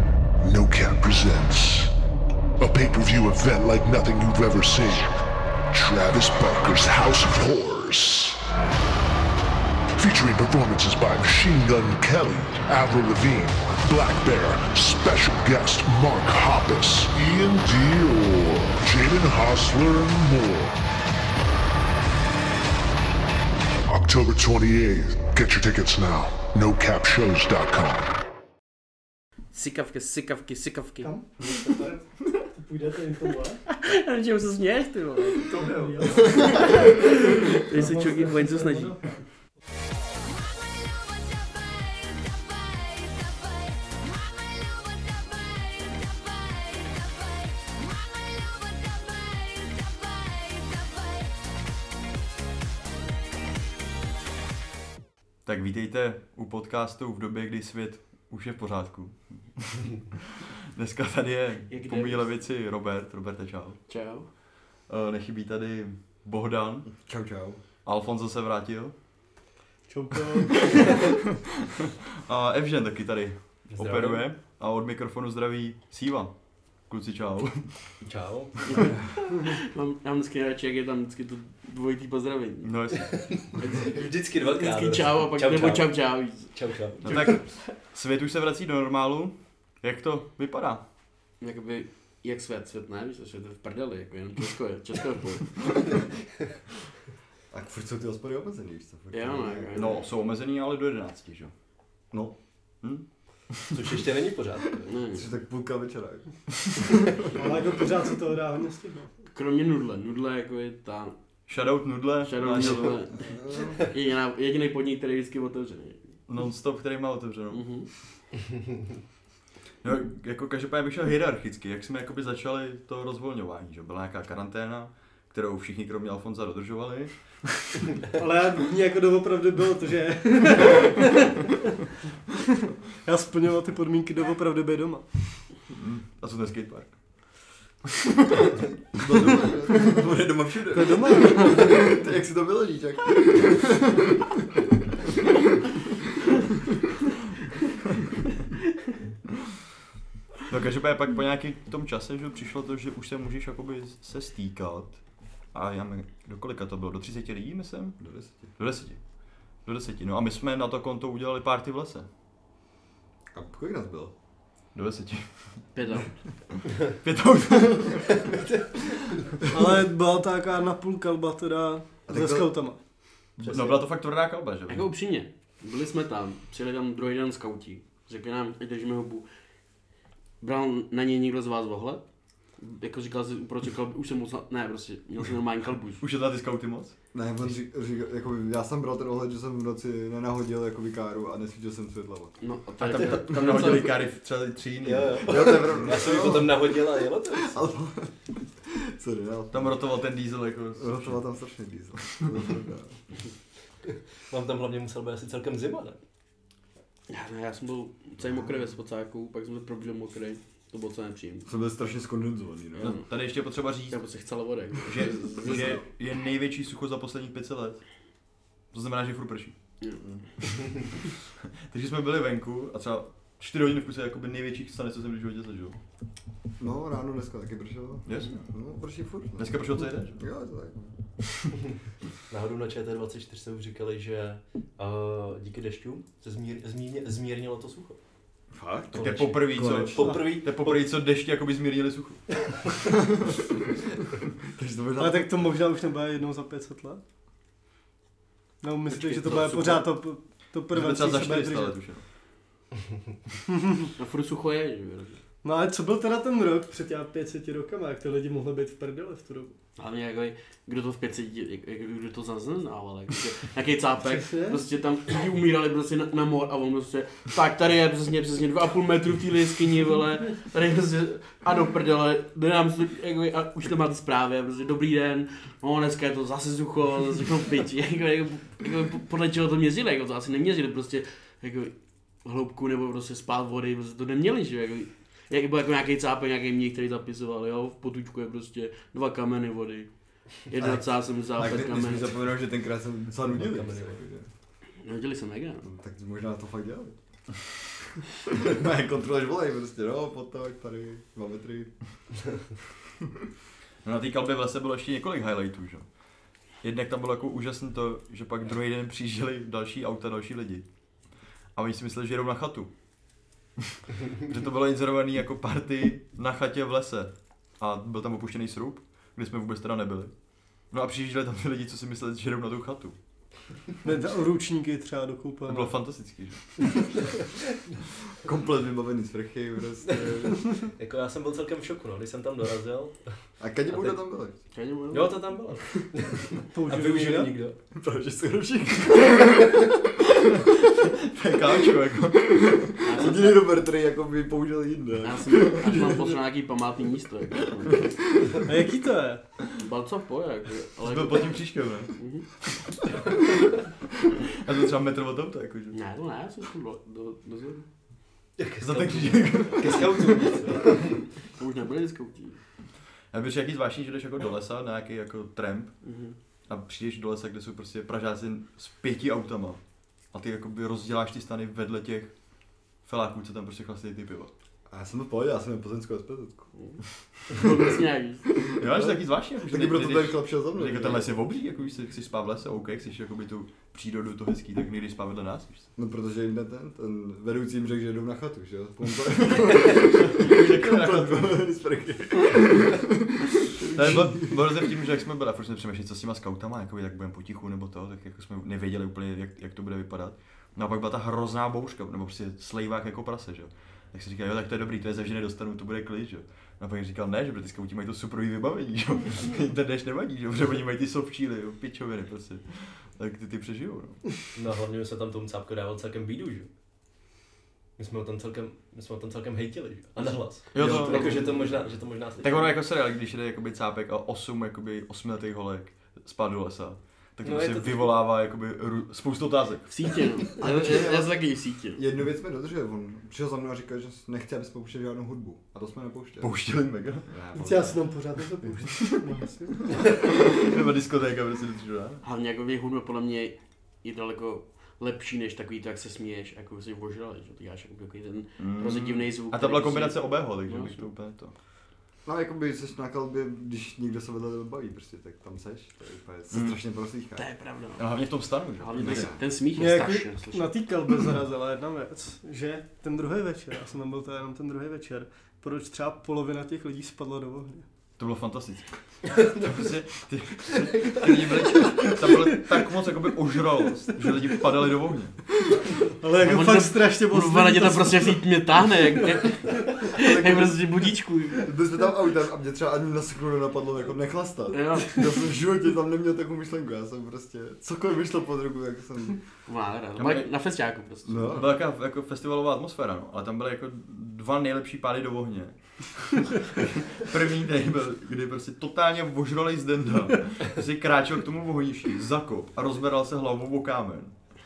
No Cat presents a pay-per-view event like nothing you've ever seen. Travis Barker's House of Horrors. Featuring performances by Machine Gun Kelly, Avril Lavigne, Black Bear, special guest Mark Hoppus, Ian Dior, Jaden Hostler, and more. October 28th. Get your tickets now. NoCapShows.com. Sikavky, sikavky, sikavky. Kam? Půjdete jim tohle? Já nevím, čemu se směješ, ty vole. To byl. Tady se člověk něco snaží. Tak vítejte u podcastu v době, kdy svět už je v pořádku. Dneska tady je Jak po jde? mý levici Robert, Roberte čau. Čau. Eh, Nechybí tady Bohdan, Čau, čau. Alfonso se vrátil Čauko. a Evžen taky tady operuje a od mikrofonu zdraví Síva. Kluci čau. Čau. Mám, mám vždycky radši, jak je tam vždycky to dvojitý pozdravení. No jasně. Vždycky dvakrát. Vždycky čau a pak čau, nebo čau. čau čau. Čau, čau. No tak svět už se vrací do normálu. Jak to vypadá? Jakoby, jak svět, svět ne, víš, svět je v prdeli, jako jenom Česko je, Česko je v půl. Tak furt jsou ty hospody omezený, víš co? Furt Jo, to no, je- jako, No, jsou omezený ale do 11, že jo. No, Hm? Což ještě není pořád. Ne, což je tak půlka večera. jako. Ale jako pořád se toho dá hodně stihnout. kromě nudle, nudle jako je ta, Shoutout Nudle, Shadow náš nudle, je jediná, jediný podnik, který je vždycky otevřený. non-stop, který má otevřenou. Mhm. No, jako každopádně bych šel hierarchicky, jak jsme jakoby začali to rozvolňování, že byla nějaká karanténa, kterou všichni kromě Alfonza dodržovali. Ale já v ní jako doopravdy bylo to, že... já splňoval ty podmínky doopravdy být doma. A co ten skatepark? Bylo doma, to je doma všude. To je doma. To jak si to vyložíš, jak? No každopádně pak po nějakém tom čase, že přišlo to, že už se můžeš jakoby se stýkat. A já mi, do kolika to bylo? Do 30 lidí, myslím? Do deseti. Do 10. Do 10. No a my jsme na to konto udělali party v lese. A kolik nás bylo? Do 10. Pět let. Pět aut. Ale byla to taková napůl kalba teda tak se to- skautama. No byla to fakt tvrdá kalba, že Jako jo? upřímně, byli jsme tam, přijeli tam druhý den skauti, řekli nám, ať držíme hubu. Bral na něj někdo z vás ohled? Jako říkal si, proč říkal, už jsem moc, ne, prostě, měl jsem normální kalbuš. Už je tady skauty moc? Ne, on řík, řík, jakoby, já jsem bral ten ohled, že jsem v noci nenahodil jakoby káru a nesvítil jsem světla. Jo, No, a A tady, tam, tam, tam, tam nahodili kary v třeba tři jiný. Jo, jo. to je pravda. Já jsem ji potom nahodil a jelo to. Ale... Sorry, ale... Tam rotoval ten diesel jako... Rotoval tam strašně diesel. To je pravda. Vám tam hlavně musel být asi celkem zima, ne? já, ne, já jsem byl celý mokrý ve spacáku, pak jsem se probudil mokrý, to bylo celé nepříjemné. Jsem byl strašně skondenzovaný, no. No, tady ještě je potřeba říct, Já prostě chcela vody. jako. že, že je největší sucho za posledních 500 let. To znamená, že furt prší. Jo. Takže jsme byli venku a třeba 4 hodiny v kuse je jakoby největší stanec, co jsem v životě zažil. No, ráno dneska taky pršelo. Jasně. No, prší furt. no. Dneska pršelo celý den, že? Jo, je to tak. Náhodou na ČT24 se už říkali, že uh, díky dešťům se zmír, zmírně, zmírnilo to sucho. Fakt? Tak to je poprvé, co, Konečně. Poprvé, to je poprvé, co deště jakoby zmírnili sucho. Takže to by Ale tak to možná už nebude jednou za 500 let. No, myslíte, Počkej, že to to bude super. pořád to, to Prvé prvé, třeba co za se bude 400 držet. let už. jo. A furt sucho je, že jo. No ale co byl teda ten rok před těmi 500 rokama, jak ty lidi mohli být v prdele v tu dobu? Hlavně jako, kdo to v 500, dí- jak- jak- kdo to zaznamenával, jako, že nějaký cápek, Přesně. prostě tam lidi umírali prostě na, na mor a on prostě, tak tady je přesně, přesně 2,5 metru v téhle jeskyni, vole, tady prostě, a do prdele, jde nám, to, jako, a už to máte zprávy, a prostě dobrý den, no dneska je to zase sucho, zase všechno v piči, jako, jako, jako, po- podle čeho to měřili, jako to asi neměřili, prostě, jako, hloubku nebo prostě spát vody, prostě to neměli, že jo, jako, jak byl jako nějaký cápek, nějaký mních, který zapisoval, jo, v potučku je prostě dva kameny vody. Jedna Ale- cála jsem Tak západ když mi kamen. zapomenout, že tenkrát jsem docela nudil. Kameny, takže- Hodili jsem mega, no. Tak možná to fakt dělali. Ne, kontroluješ volej prostě, no, potok, tady, dva metry. No na té kalbě v lese bylo ještě několik highlightů, že? jo. Jednak tam bylo jako úžasné to, že pak druhý den přijížděli další auta, další lidi. A oni si mysleli, že jedou na chatu. že to bylo inzerovaný jako party na chatě v lese. A byl tam opuštěný srub, kde jsme vůbec teda nebyli. No a přijížděli tam ty lidi, co si mysleli, že jedou na tu chatu. Ne, ta- ručníky třeba do To koupelny. bylo fantastický, že? Komplet vybavený sprchy, prostě. Jako já jsem byl celkem v šoku, no, když jsem tam dorazil. A kadě A bude teď- tam byli? Jo, to tam bylo. A Použili využili někdo? nikdo. Protože jsou to všichni. To je káčo, jako. Já jsem, Jediný Robert, který jako by použil jinde. já jsem, já jsem tam poslal nějaký památný místo. Jako. A jaký to je? Balco poje, jako, ale... Jsi byl pod tím příškem, ne? Mhm. Já jsem třeba metr od auta, jako, jakože. Ne, to ne, já jsem tam do, do, do zemi. Za ten křížek. Ke scoutům. To už nebyly diskoutí. Já bych řekl, jaký zvláštní, že jdeš jako do lesa na nějaký jako tramp Mhm. a přijdeš do lesa, kde jsou prostě pražáci s pěti autama a ty jakoby rozděláš ty stany vedle těch feláků, co tam prostě chlastejí ty piva. A já jsem to pojď, já jsem měl plzeňskou SPZ. To vůbec nějak víc. Jo, že taky zvláštní, jako, že Taky proto nejdeš- ten chlap šel za mnou. že že? jako ten les je obří, jako když se- chceš spát v lese, OK, chceš jakoby tu přírodu, to hezký, tak nejdeš spát vedle nás, víš co? No protože jim jde ten, ten vedoucí jim řekl, že jdou na chatu, že jo? Komplet vybavený sprchy. Ne, bylo, bylo hrozně vtím, že jak jsme byli, a furt jsme přemýšleli, co s těma scoutama, jakoby, jak budeme potichu nebo to, tak jako jsme nevěděli úplně, jak, jak to bude vypadat. No a pak byla ta hrozná bouřka, nebo prostě slejvák jako prase, že jo. Tak si říkal, jo, tak to je dobrý, to je zažené dostanu, to bude klid, že jo. No a pak říkal, ne, že protože ty skauti mají to superový vybavení, že jo. Ten dešť nevadí, že jo, protože oni mají ty sovčíly, jo, pičoviny prostě. Tak ty, ty přežijou, no. No a hlavně se tam tomu cápku dával celkem bídu, že? jo. My jsme ho tam celkem, my jsme ho tam celkem hejtili, že? jo. A nahlas. Jo, to- jako, že to možná, že to možná slyšíš. Tak ono jako seriál, když jde jakoby cápek a osm, jakoby osmiletých holek spát do lesa, tak to No, no, je prostě to- vyvolává jakoby ru- spoustu otázek. V sítě, no. Já, já, já jsem taky v sítě. Jednu věc mi dodržel, on přišel za mnou a říkal, že nechce, aby jsme pouštěli žádnou hudbu. A to jsme nepouštěli. Pouštěli mega. Ne, Víc já si tam pořád nezapouštím. No, jasně. Nebo diskotéka, prostě do tří Hlavně jako jejich hudba podle mě je daleko lepší než takový to, jak se směješ, jako si ožrali, že ty děláš jako takový ten hrozně divný zvuk. Mm. A to byla který kombinace obého, takže No, bych jasně. to úplně to. No, jako by seš na kalbě, když někdo se vedle tebe baví, prostě, tak tam seš, to je úplně, se Hmm. strašně Si... proslýchá. To je pravda. A no. hlavně v tom stanu, že? Hlavně ten, Mega. ten smích Mě je jako strašně slyšet. na té kalbe zarazila jedna věc, že ten druhý večer, já jsem tam byl teda jenom ten druhý večer, proč třeba polovina těch lidí spadla do ohně. To bylo fantastické. to prostě, ty, ty lidi byli, tam bylo tak moc jakoby ožralost, že lidi padali do ohně. Ale No, jako on fakt tam- strašně moc. Kurva, na lidí tě to tam prostě v té tmě táhne, jak, jak, Ale jak jako, prostě budíčku. Byli jsme tam autem a mě třeba ani na sekundu nenapadlo jako nechlastat. Jo, Já jsem v životě tam neměl takovou myšlenku, já jsem prostě, cokoliv vyšlo pod ruku, jak jsem, Mára, Tam je- no. na festiáku prostě. To no. byla jaká, jako festivalová atmosféra, no, ale tam byly jako dva nejlepší pády do ohně. První den byl, kdy prostě totálně ožralej z denda, prostě kráčel k tomu ohniši, zakop a rozberal se hlavou o kámen.